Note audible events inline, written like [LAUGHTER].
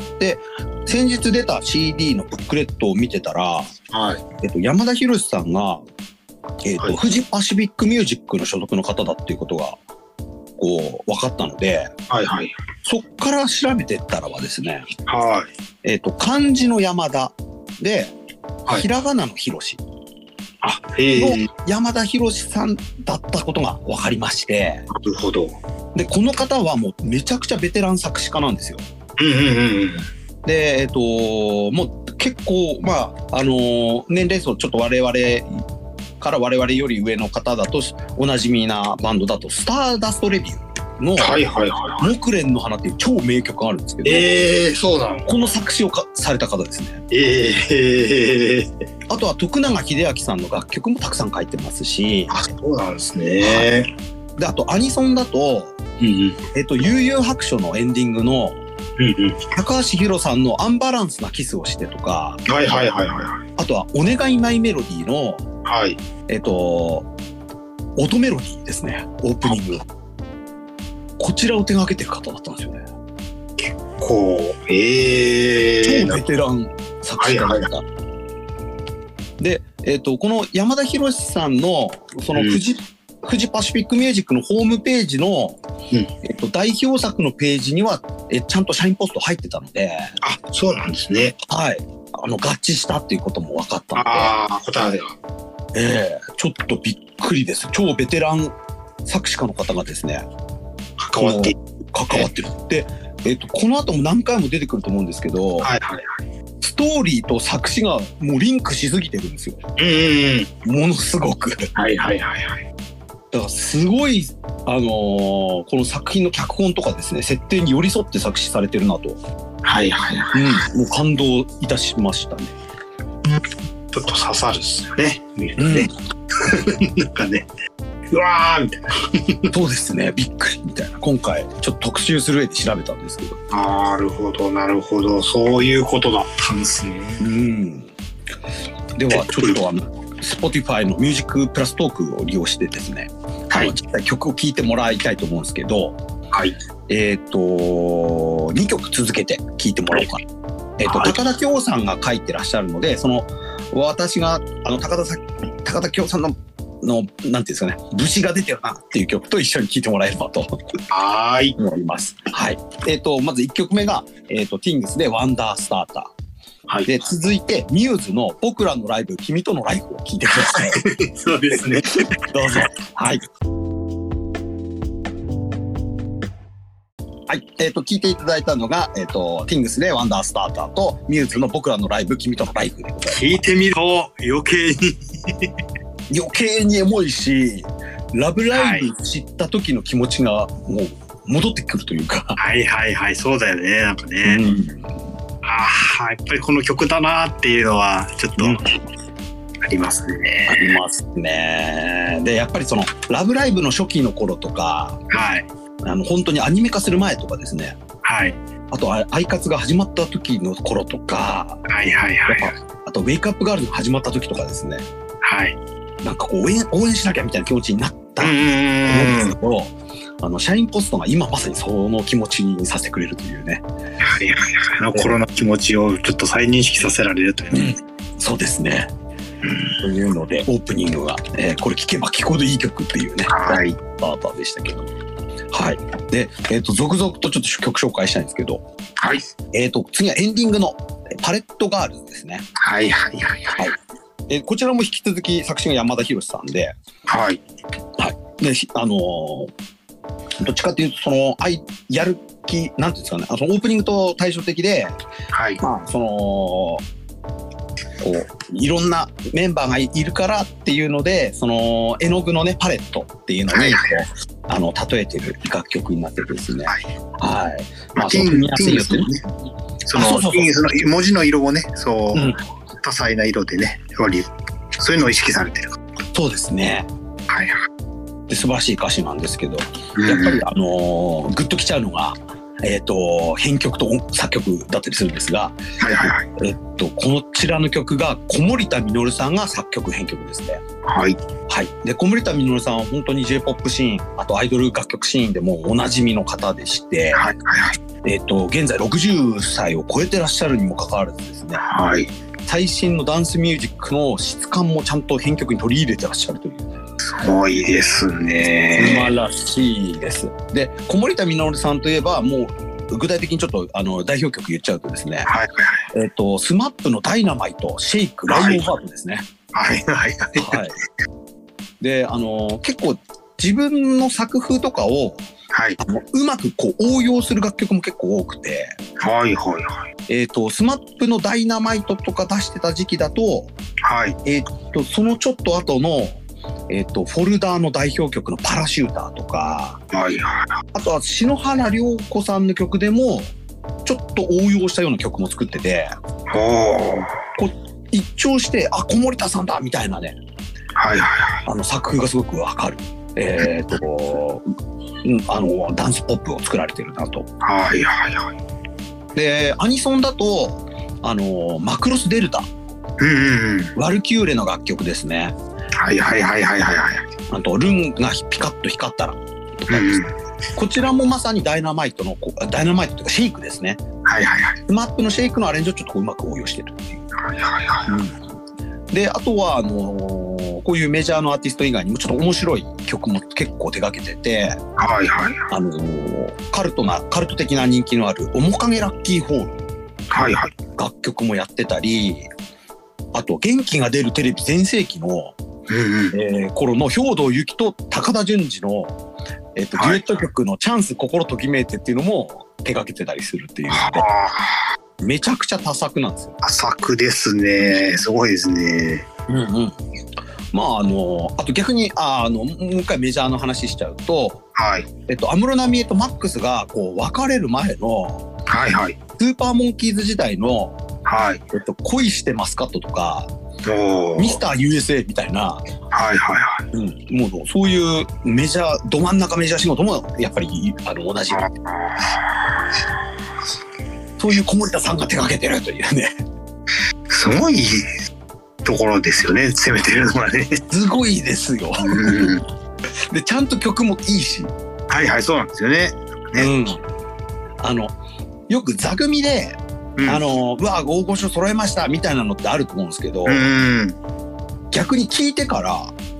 で、先日出た CD のブックレットを見てたら、はい。えっと、山田博さんが、えっとはいフジパシフィックミュージックの所属の方だっていうことがこう分かったのではいはい。そっから調べてったらはですね、はえっと漢字の山田で、はいひらがなの広しい。あ、ええー。山田博さんだったことが分かりましてなるほど。うんでこの方はもうめちゃくちゃベテラン作詞家なんですよ。うんうんうん。で、えっと、もう結構、まあ、あの年齢層ちょっと我々から我々より上の方だとしおなじみなバンドだと、スターダストレビューのはいはいはいはい。木蓮の花っていう超名曲があるんですけど、ええー、そうなのこの作詞をかされた方ですね。ええあとは徳永英明さんの楽曲もたくさん書いてますし、あ、そうなんですね。で、あとアニソンだと、うんうん。えっと、悠々白書のエンディングのうんうん。高橋宏さんのアンバランスなキスをしてとか、はいはいはいはいはい。あとはお願いマイメロディのはい。えっと、音メロディーですね、オープニング。こちらを手掛けてる方だったんですよね。こう、ええ超ベテラン作詞家の方。で、えっと、この山田博さんの、そのうん富士、富士パシフィックミュージックのホームページの、うんえっと、代表作のページにはえちゃんと社員ポスト入ってたので、あ、そうなんですね。はい、あの合致したっていうことも分かったので、ああ、答えが。ええちょっとびっくりです。超ベテラン作詞家の方がですね、関わってい関わってる。で、えっとこの後も何回も出てくると思うんですけど、はいはいストーリーと作詞がもうリンクしすぎてるんですよ。はい。うんうんものすごく。だうん。はいはいはいはい。からすごい、あのーこの作品の脚本とかですね、設定に寄り添って作詞されてるなと、はいはいはもう感動いたしましたね。い。ちょっと刺さるっすよね。見るとうんね。なんかね。うわーみたいな。そうですね、びっくりみたいな。今回、ちょっと特集する上で調べたんですけど。なるほど、なるほど。そういうことだったんですね。うん。では、ちょっとあの、Spotify のミュージックプラストークを利用してですね、はい。実際曲を聴いてもらいたいと思うんですけど、はい。えっ、と、2曲続けて聴いてもらおうかな。えっ、と、はい高田京さんが書いてらっしゃるので、その、私が、あの、高田さん、高田京さんの、の、なんていうんですかね、武士が出てるなっていう曲と一緒に聴いてもらえればとはーい。思います。はい。えっ、と、まず1曲目が、えっ、と、ティングスでワンダースタータはー。で、い。続いて、ミューズの僕らのライブ、君とのライフを聴いてください。そうですね。どうぞ。はい。はい。はい。えっ、と、聞いていただいたのが、えっ、と、ティングスでワンダースターターと、ミューズの僕らのライブ、君とのライブでございます。聞いてみると余計に。余計にエモいし、ラブライブ知った時の気持ちが、もう、戻ってくるというか。はいはいはい、そうだよね。なんかね。うんああ、やっぱりこの曲だなっていうのは、ちょっと、うんありますね。ありますね。で、やっぱりその、ラブライブの初期の頃とか、はい。あの、本当にアニメ化する前とかですね。はい。あと、あアイカツが始まった時の頃とか、はいはいはい。やっぱあと、ウェイクアップガールズが始まった時とかですね。はい。なんかこう応援、応援しなきゃみたいな気持ちになったうと思うんですん。けど、あの、社員ポストが今まさにその気持ちにさせてくれるというね。はいはいはい。あの頃の気持ちをちょっと再認識させられるというね。そうですね。うんというので、オープニングが、えーこれ聴けば聴くほどいい曲っていうね、はいスターターでしたけど。はい。で、えっ、と、続々とちょっと曲紹介したいんですけど、はい。えっ、と、次はエンディングのえーパレットガールズですね。はいはいはいはい。えーこちらも引き続き作詞が山田博さんで、はい。で、ひあのーどっちかっていうと、その、あいやる気、なんていうんですかね、あそのオープニングと対照的で、はい。まあ、その、こう、いろんなメンバーがいいるからっていうので、その、絵の具のね、パレットっていうのに、はいはいこうあの、例えてる楽曲になってるんですね。はいはい。まあ、ティそのン組みグ合わテせィンにグよっスてねのね、そあそうのそうそうティングスの文字の色をね、そう、うん多彩な色でね、やはりそういうのを意識されてる。そうですね。はいはい。で素晴らしい歌詞なんですけど、ややっぱり、あのーグッときちゃうのが、えっ、と、編曲と音作曲だったりするんですが、はいはいはい。えっ、と、こちらの曲が、小森田実さんが作曲編曲ですね。はい。はい、で小森田実さんは本当に j p o p シーンあとアイドル楽曲シーンでもおなじみの方でして、はいはいえっと現在60歳を超えてらっしゃるにもかかわらずですねはい。はい。最新のダンスミュージックの質感もちゃんと編曲に取り入れてらっしゃるというすごいです素ね。晴らしいです。で小森田実さんといえばもう具体的にちょっとあの代表曲言っちゃうとですね、はいえっと SMAP の「ダイナマイト」「シェイク」「ライオンハート」ですね。はいはいはい。はい、であの結構自分の作風とかをはいあのうまくこう応用する楽曲も結構多くて、はいはいはい。えー、と SMAP の「ダイナマイト」とか出してた時期だと,、はい。えー、とそのちょっと後の、えー、とフォルダーの代表曲の「パラシューター」とかはいはい。あとは篠原涼子さんの曲でもちょっと応用したような曲も作ってておお。一聴して「あ小森田さんだ!」みたいなねはいはいはあの作風がすごくわかる。えー、とうんあのダンスポップを作られてるなとい。はいはいはい。でアニソンだとあのマクロスデルタうんうんうん。ワルキューレの楽曲ですねはいはいはいはいはいはい。あとルンがピカッと光ったらとかうですんねこちらもまさにダイナマイトのこうダイナマイトというかシェイクですねうん。はいはいはい。スマップのシェイクのアレンジをちょっとこううまく応用してるはいはいはい。であとはあのーこういうメジャーのアーティスト以外にもちょっと面白い曲も結構手がけてて、はいはい。あのーカルトなカルト的な人気のある「面影ラッキーホール」はいはい。楽曲もやってたりあと「元気が出るテレビ全盛期」のうんうん。えー頃の兵藤由紀と高田純次の、えっとデはいュエット曲の「チャンス心ときめいて」っていうのも手掛けてたりするっていうのではあ。めちゃくちゃ多作なんですよ。浅くですね。すごいですね。まああのあと逆にああのもう一回メジャーの話しちゃうとはい。えっと安室奈美恵とマックスがこう別れる前のはいはい。スーパーモンキーズ時代のはい。 「えっと、恋してマスカット」とか「おーミスター USA」みたいな、はいはいはい。うん、もうそういうメジャーど真ん中メジャー仕事もやっぱりあの同じようにそういう小森田さんが手掛けてるというね、 [LAUGHS] すごいところですよね。攻めてるのはね。すごいですよ。うんで、ちゃんと曲もいいし、はいはい、そうなんですよね。うん。あの、よく座組で、うんあの、うわ、大御所揃えましたみたいなのってあると思うんですけど、うん。逆に聞いてから、あ、